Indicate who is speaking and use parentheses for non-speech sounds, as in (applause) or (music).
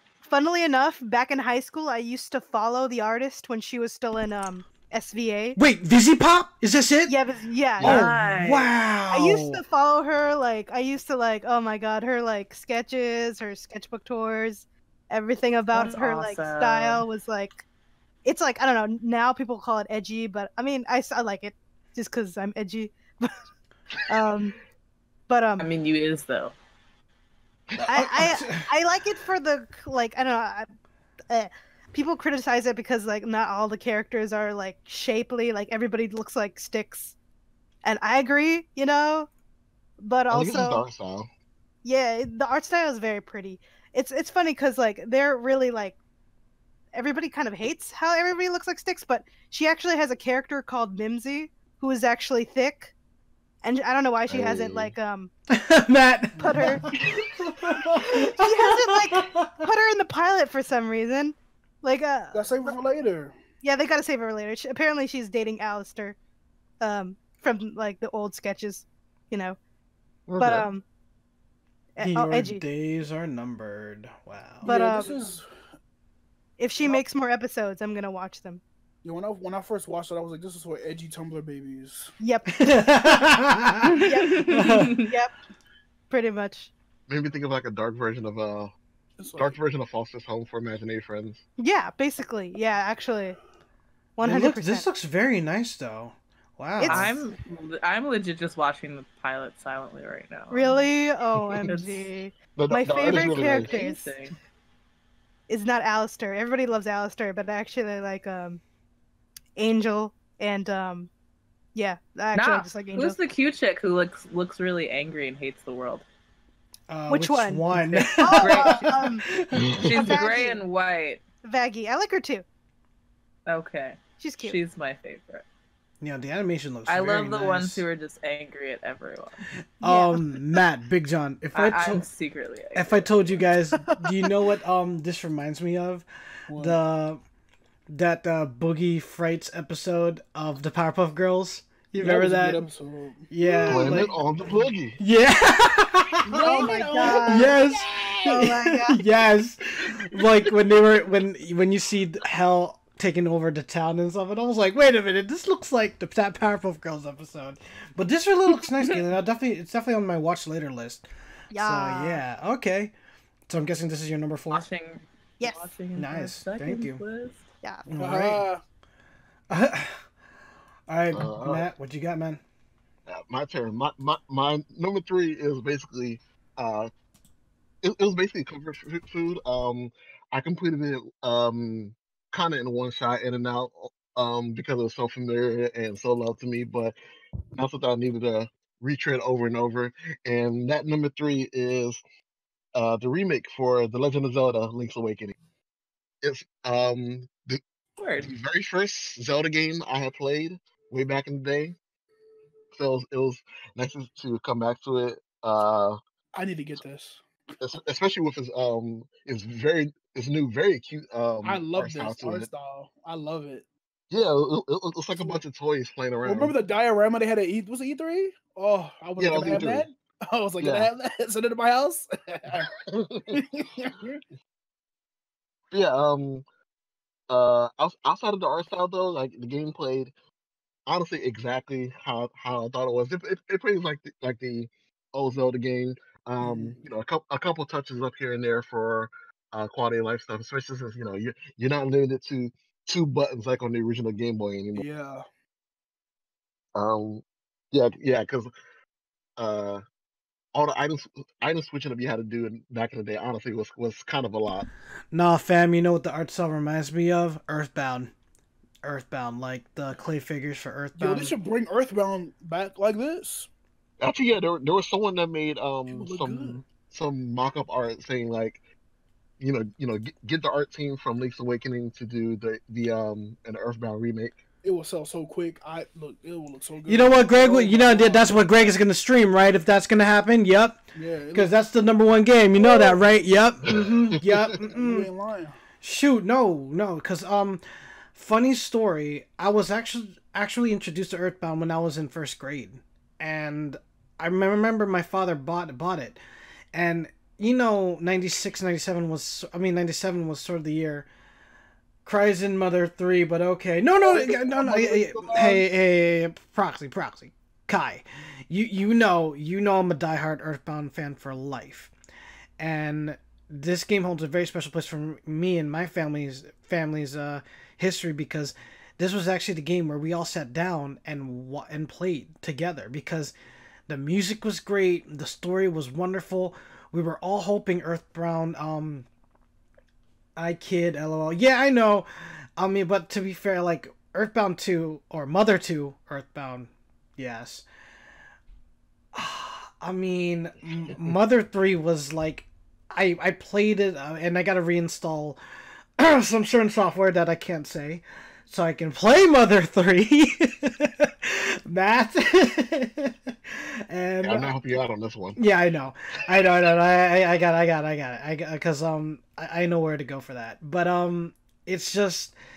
Speaker 1: funnily enough, back in high school, I used to follow the artist when she was still in um SVA.
Speaker 2: Wait, Vivziepop? Is this it?
Speaker 1: Yeah, yeah.
Speaker 2: Oh, nice. wow.
Speaker 1: I used to follow her. Like, I used to like, oh my god, her like sketches, her sketchbook tours, everything about
Speaker 3: That's
Speaker 1: her
Speaker 3: awesome.
Speaker 1: like style was like, it's like I don't know. Now people call it edgy, but I mean, I, I like it just because I'm edgy. (laughs) um, but um,
Speaker 3: I mean, you is though.
Speaker 1: I, I I like it for the like I don't know. I, uh, people criticize it because like not all the characters are like shapely. Like everybody looks like sticks, and I agree. You know, but also yeah, the art style is very pretty. It's it's funny because like they're really like everybody kind of hates how everybody looks like sticks, but she actually has a character called Mimzy who is actually thick and I don't know why she hey. hasn't like um (laughs)
Speaker 2: Matt
Speaker 1: put her. (laughs) she hasn't like put her in the pilot for some reason. Like uh.
Speaker 4: Gotta save her for later.
Speaker 1: Yeah, they gotta save her later. She, apparently, she's dating Alastor, um, from like the old sketches, you know. Okay. But um.
Speaker 2: Your oh, edgy. days are numbered. Wow.
Speaker 1: But
Speaker 4: yeah,
Speaker 1: um,
Speaker 4: this is
Speaker 1: if she makes more episodes, I'm gonna watch them.
Speaker 4: Yeah. When I when I first watched it, I was like, this is for edgy Tumblr babies.
Speaker 1: Yep, (laughs) yep, yep. pretty much.
Speaker 5: Made me think of like a dark version of uh
Speaker 4: like,
Speaker 5: dark version of Foster's Home for Imaginary Friends.
Speaker 1: Yeah, basically. Yeah, actually, hundred
Speaker 2: looks- This looks very nice, though. Wow.
Speaker 1: It's-
Speaker 3: I'm I'm legit just watching the pilot silently right now.
Speaker 1: Really? (laughs) OMG.
Speaker 5: The-
Speaker 1: My
Speaker 5: the art is
Speaker 1: favorite
Speaker 5: really nice.
Speaker 1: character-
Speaker 3: Amazing.
Speaker 1: is not Alastor. Everybody loves Alastor, but actually like um Angel and um yeah, actually
Speaker 3: Nah,
Speaker 1: just like Angel.
Speaker 3: Who's the cute chick who looks looks really angry and hates the world?
Speaker 2: Uh,
Speaker 1: Which one?
Speaker 2: one? (laughs)
Speaker 1: Oh, uh, um, (laughs)
Speaker 3: She's gray and white.
Speaker 1: Vaggie. I like her too.
Speaker 3: Okay,
Speaker 1: She's cute.
Speaker 3: she's my favorite.
Speaker 2: yeah, the animation looks.
Speaker 3: I
Speaker 2: very
Speaker 3: love the
Speaker 2: nice.
Speaker 3: ones who are just angry at everyone. (laughs)
Speaker 1: Yeah.
Speaker 2: Um, Matt, Big John. If I,
Speaker 3: I,
Speaker 2: to-
Speaker 3: I'm secretly angry.
Speaker 2: if I told you guys, do you know what um this reminds me of?
Speaker 4: what?
Speaker 2: The that uh, Boogie Frights episode of the Powerpuff Girls. You
Speaker 4: Yeah,
Speaker 2: remember
Speaker 4: was
Speaker 2: that?
Speaker 4: episode.
Speaker 2: Yeah.
Speaker 5: Blame
Speaker 2: like-
Speaker 5: it on the boogie.
Speaker 2: yeah.
Speaker 1: oh my god.
Speaker 2: yes.
Speaker 1: Oh my (laughs) god.
Speaker 2: yes. Like when they were when when you see Hell taking over the town and stuff, and I was like, wait a minute, this looks like the that Powerpuff Girls episode. But this really looks nice, (laughs) Caitlin. I'll definitely it's definitely on my watch later list.
Speaker 1: Yeah.
Speaker 2: So yeah, okay. So I'm guessing this is your number four.
Speaker 3: watching.
Speaker 1: Yes.
Speaker 3: Watching
Speaker 2: Nice, thank you.
Speaker 3: list.
Speaker 1: Yeah.
Speaker 2: All right.
Speaker 4: Ah, (laughs)
Speaker 2: All right,
Speaker 5: Uh,
Speaker 2: Matt, what you got, man?
Speaker 5: Uh, my turn. My, my my number three is basically uh, it, it was basically comfort food. Um, I completed it um kind of in one shot, in and out, um, because it was so familiar and so loved to me. But I also thought I needed to retread over and over. And that number three is uh the remake for The Legend of Zelda: Link's Awakening. It's um the
Speaker 3: Word.
Speaker 5: the very first Zelda game I had played way back in the day. So it was, it was nice to come back to it. Uh,
Speaker 4: I need to get this.
Speaker 5: especially with his um, his very his new very cute um.
Speaker 4: I love this art
Speaker 5: it.
Speaker 4: style. I love it.
Speaker 5: Yeah, it, it, looks like a bunch of toys playing around.
Speaker 4: Remember the diorama they had at E? Was it E three? Oh, I was
Speaker 5: Yeah,
Speaker 4: gonna have
Speaker 5: E3.
Speaker 4: that. (laughs) I was like, gonna have that. (laughs) Send it to my house. (laughs)
Speaker 5: yeah. Um. Uh. Outside of the art style, though, like the game played, honestly, exactly how how I thought it was. It it, it plays like the, like the old Zelda game. Um.
Speaker 4: Mhm.
Speaker 5: You know, a couple a couple touches up here and there for uh quality of life stuff, especially since you know you're you're not limited to two buttons like on the original Game Boy anymore.
Speaker 4: yeah.
Speaker 5: Um. Yeah. Yeah. Because uh. All the items, item switching that you had to do in, back in the day, honestly, was was kind of a lot.
Speaker 2: Nah, fam, you know what the art style reminds me of? Earthbound. Earthbound, like the clay figures for
Speaker 4: Yo,
Speaker 2: Earthbound.
Speaker 4: they should bring Earthbound back like this.
Speaker 5: Actually, yeah, there, there was someone that made um some
Speaker 4: good.
Speaker 5: some mock up art saying like, you know, you know, get, get the art team from Link's Awakening to do the the um an Earthbound remake.
Speaker 4: It will sell so quick. I look. It will look so good.
Speaker 2: You know what, Greg? You know that's what Greg is gonna stream, right? If that's gonna happen, yep.
Speaker 4: Yeah.
Speaker 2: Because that's the number one game. You know that, right? Yep. hmm Yep. Mm-mm. Shoot, no, no. Because um, funny story. I was actually actually introduced to Earthbound when I was in first grade, and I remember my father bought bought it, and you know, 96, 97 was. I mean, ninety seven was sort of the year. Cries in Mother three, but okay. No, no, no, no. no hey, hey, hey, proxy, proxy, Kai. You you know you know I'm a diehard Earthbound fan for life, and this game holds a very special place for me and my family's family's uh, history because this was actually the game where we all sat down and and played together because the music was great, the story was wonderful. We were all hoping Earthbound um I kid lol. Yeah, I know. I mean, but to be fair like Earthbound 2 or Mother 2 Earthbound. Yes. (sighs) I mean, (laughs) Mother 3 was like I I played it uh, and I got to reinstall (clears throat) some certain software that I can't say so I can play Mother 3. (laughs) Matt. and
Speaker 5: Yeah, I'm not helping you out on this one.
Speaker 2: yeah, I know. I know, I know. I, I, got, I got, I got it. I got because um, I, I know where to go for that. But um, it's just,